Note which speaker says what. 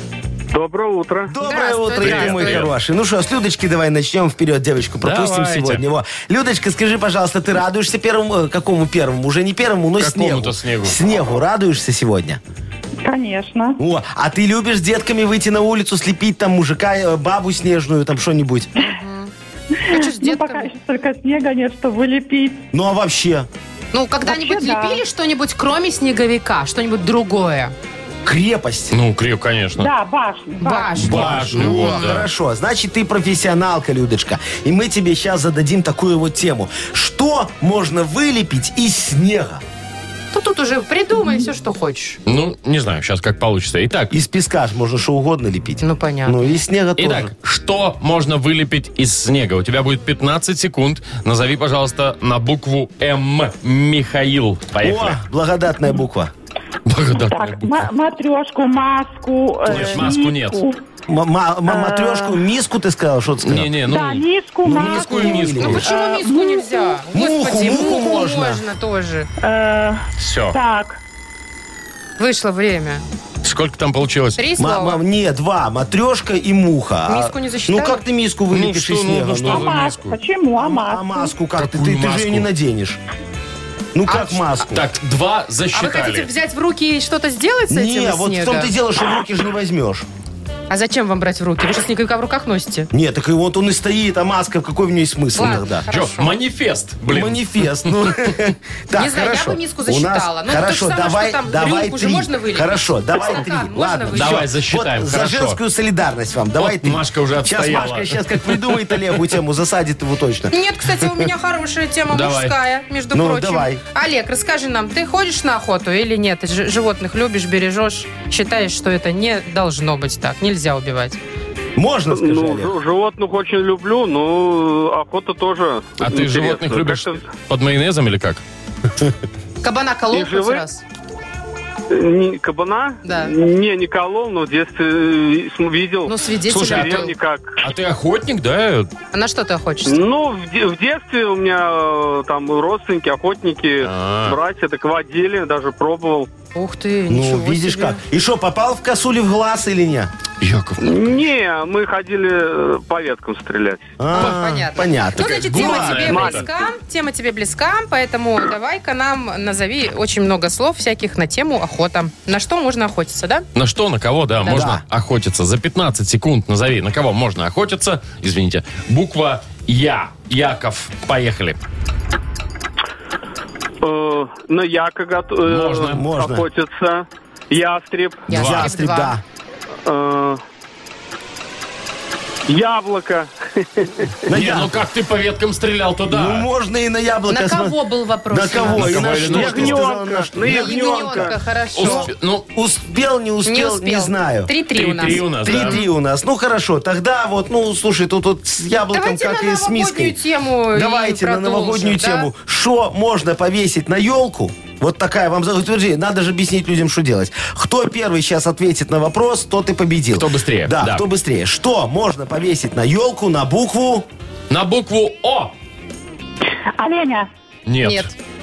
Speaker 1: Доброе утро.
Speaker 2: Доброе
Speaker 3: Здравствуй,
Speaker 2: утро, и ты
Speaker 3: привет,
Speaker 2: мой
Speaker 4: привет.
Speaker 2: хороший. Ну что, с Людочки давай начнем. Вперед, девочку пропустим
Speaker 4: Давайте.
Speaker 2: сегодня. Во. Людочка, скажи, пожалуйста, ты радуешься первому... э, Какому первому? Уже не первому, но
Speaker 4: Какому-то
Speaker 2: снегу.
Speaker 4: снегу.
Speaker 2: Снегу радуешься сегодня?
Speaker 5: Конечно.
Speaker 2: О, а ты любишь с детками выйти на улицу, слепить там мужика, э, бабу снежную, там что-нибудь?
Speaker 3: Хочешь с
Speaker 5: Ну, пока
Speaker 3: детками?
Speaker 5: еще только снега нет, чтобы лепить.
Speaker 2: Ну а вообще?
Speaker 3: Ну, когда-нибудь
Speaker 5: Вообще, да.
Speaker 3: лепили что-нибудь, кроме снеговика? Что-нибудь другое?
Speaker 2: Крепость.
Speaker 4: Ну, Крив, конечно.
Speaker 5: Да, башню.
Speaker 3: Башню.
Speaker 4: Башню,
Speaker 2: Ну,
Speaker 4: вот, да.
Speaker 2: Хорошо, значит, ты профессионалка, Людочка. И мы тебе сейчас зададим такую вот тему. Что можно вылепить из снега?
Speaker 3: Ну, тут уже придумай все, что хочешь.
Speaker 4: Ну, не знаю, сейчас как получится. Итак,
Speaker 2: Из песка ж можно что угодно лепить.
Speaker 3: Ну, понятно.
Speaker 2: Ну, и из снега
Speaker 4: Итак,
Speaker 2: тоже.
Speaker 4: что можно вылепить из снега? У тебя будет 15 секунд. Назови, пожалуйста, на букву М. Михаил. Поехали.
Speaker 2: О, благодатная буква.
Speaker 4: Благодатная
Speaker 5: Так,
Speaker 4: буква.
Speaker 5: ма- матрешку, маску, э,
Speaker 4: Нет, маску нет.
Speaker 5: миску.
Speaker 3: А.
Speaker 2: Матрешку, миску ты сказал, что ты сказал?
Speaker 4: Не-не, ну...
Speaker 5: Да, миску,
Speaker 2: Ну,
Speaker 5: маску.
Speaker 4: миску и миску.
Speaker 3: Ну, почему
Speaker 5: Э,
Speaker 3: миску
Speaker 5: муху.
Speaker 3: нельзя?
Speaker 2: Муху,
Speaker 3: Господи,
Speaker 2: муху можно.
Speaker 3: можно тоже.
Speaker 5: Э,
Speaker 4: Все.
Speaker 5: так,
Speaker 3: Вышло время.
Speaker 4: Сколько там получилось?
Speaker 3: Три
Speaker 2: Ма-
Speaker 3: слова.
Speaker 2: ма- не, два. Матрешка и муха. А-
Speaker 3: Миску не засчитали?
Speaker 2: Ну, как ты миску
Speaker 4: Ну,
Speaker 2: вылепишь
Speaker 4: что, ну,
Speaker 2: из снега?
Speaker 4: ну, что
Speaker 5: а
Speaker 4: за
Speaker 5: маску?
Speaker 4: миску?
Speaker 5: Почему? А
Speaker 2: А
Speaker 5: маску?
Speaker 2: маску как ты?
Speaker 4: Какую
Speaker 2: Ты, ты же ее не
Speaker 4: маску?
Speaker 2: наденешь. Ну, как маску?
Speaker 4: Так, два
Speaker 3: А вы
Speaker 4: засчитали.
Speaker 3: хотите взять в руки и что-то сделать с этим
Speaker 2: не,
Speaker 3: из
Speaker 2: вот в
Speaker 3: снега?
Speaker 2: том ты дело, что в руки же не возьмешь.
Speaker 3: А зачем вам брать в руки? Вы же снеговика в руках носите.
Speaker 2: Нет, так и вот он и стоит, а маска, какой в ней смысл
Speaker 3: Ладно,
Speaker 2: тогда?
Speaker 3: хорошо.
Speaker 4: Че, манифест, блин.
Speaker 2: Манифест. Ну,
Speaker 3: Не знаю, я бы миску засчитала. Ну,
Speaker 2: Хорошо,
Speaker 3: то же самое,
Speaker 2: давай,
Speaker 3: что там
Speaker 2: давай
Speaker 3: рюмку же
Speaker 2: три.
Speaker 3: можно вылить.
Speaker 2: Хорошо, давай
Speaker 3: Стакан
Speaker 2: три.
Speaker 3: можно
Speaker 2: Ладно,
Speaker 3: вылить.
Speaker 4: Давай,
Speaker 2: всё.
Speaker 4: засчитаем,
Speaker 2: Вот За
Speaker 4: хорошо.
Speaker 2: женскую солидарность вам. Давай
Speaker 4: Вот
Speaker 2: три.
Speaker 4: Машка уже отстояла.
Speaker 2: Сейчас Машка сейчас как придумает Олегу тему, засадит его точно.
Speaker 3: Нет, кстати, у меня хорошая тема
Speaker 4: Давай.
Speaker 3: мужская, между
Speaker 2: Ну,
Speaker 3: прочим.
Speaker 2: давай.
Speaker 3: Олег, расскажи нам, ты ходишь на охоту или нет? Ты ж- Животных любишь, бережешь, считаешь, что это не должно быть так, нельзя убивать.
Speaker 2: Можно, скажи,
Speaker 1: ну,
Speaker 2: Олег?
Speaker 1: жи- животных очень люблю, но охота тоже.
Speaker 4: А ты
Speaker 1: интересна.
Speaker 4: животных любишь
Speaker 1: Как-то,
Speaker 4: под майонезом или как?
Speaker 3: Кабана колол
Speaker 1: И
Speaker 3: хоть
Speaker 1: живы?
Speaker 3: раз?
Speaker 1: э, не- кабана?
Speaker 3: Да.
Speaker 1: Не, не колол, но в детстве э, см- видел.
Speaker 3: Ну, свидетель
Speaker 4: Слушай, а
Speaker 1: в
Speaker 3: был.
Speaker 1: деревне как.
Speaker 4: А ты охотник, да?
Speaker 3: А на что ты охотишься?
Speaker 1: Ну, в, де- в детстве у меня э, там родственники, охотники,
Speaker 4: А.
Speaker 1: братья так водили, даже пробовал.
Speaker 3: Ух ты,
Speaker 2: Ну,
Speaker 3: ничего
Speaker 2: видишь
Speaker 3: себе.
Speaker 2: как. И что, попал в косули в глаз или нет?
Speaker 4: Яков.
Speaker 1: Не, мы ходили э, по веткам стрелять.
Speaker 2: А,
Speaker 3: Понятно.
Speaker 2: Понятно.
Speaker 3: Ну, значит,
Speaker 4: Бывает.
Speaker 3: тема тебе
Speaker 1: Бывает.
Speaker 3: близка, тема тебе близка, поэтому давай-ка нам назови очень много слов всяких на тему охота. На что можно охотиться, да?
Speaker 4: На что, на кого, да, можно охотиться. За 15 секунд назови, на кого можно охотиться. Извините. Буква Я. Яков. Поехали.
Speaker 1: Э, на яка гот- э,
Speaker 4: Можно.
Speaker 2: Можно.
Speaker 1: охотится, ястреб,
Speaker 3: Ястреб
Speaker 2: Ястреб,
Speaker 3: два.
Speaker 2: да.
Speaker 1: э, яблоко.
Speaker 2: На
Speaker 4: Не,
Speaker 2: яблоко.
Speaker 4: ну как ты по веткам стрелял
Speaker 2: Ну,
Speaker 4: туда?
Speaker 2: можно и на яблоко.
Speaker 3: На
Speaker 2: смотри.
Speaker 3: кого был вопрос?
Speaker 2: На кого?
Speaker 4: На
Speaker 2: И
Speaker 4: кого
Speaker 2: на
Speaker 4: или
Speaker 2: что?
Speaker 4: на
Speaker 2: Я
Speaker 4: что?
Speaker 2: бы сказала, на
Speaker 1: Ягненка.
Speaker 2: что.
Speaker 1: На
Speaker 3: Ягненка,
Speaker 1: ягненка.
Speaker 3: хорошо.
Speaker 4: Успе- Ну,
Speaker 2: Успел, не
Speaker 3: Не
Speaker 2: успел, не
Speaker 3: успел.
Speaker 2: знаю.
Speaker 3: Три-три у нас.
Speaker 4: три у нас, да.
Speaker 2: Три-три у нас. Ну, хорошо. Тогда вот, ну, слушай, тут вот с яблоком,
Speaker 3: Давайте
Speaker 2: как
Speaker 3: на
Speaker 2: и с
Speaker 3: новогоднюю
Speaker 2: миской.
Speaker 3: тему. и
Speaker 2: Давайте на
Speaker 3: продолжим,
Speaker 2: новогоднюю
Speaker 3: да?
Speaker 2: тему. Что можно повесить на елку? Вот такая вам утверждение. Надо же объяснить людям, что делать. Кто первый сейчас ответит на вопрос, тот и победил.
Speaker 4: Кто быстрее,
Speaker 2: Да,
Speaker 4: да.
Speaker 2: кто быстрее. Что можно повесить на елку на букву?
Speaker 4: на букву О.
Speaker 5: Оленя.
Speaker 4: Нет.
Speaker 3: Нет.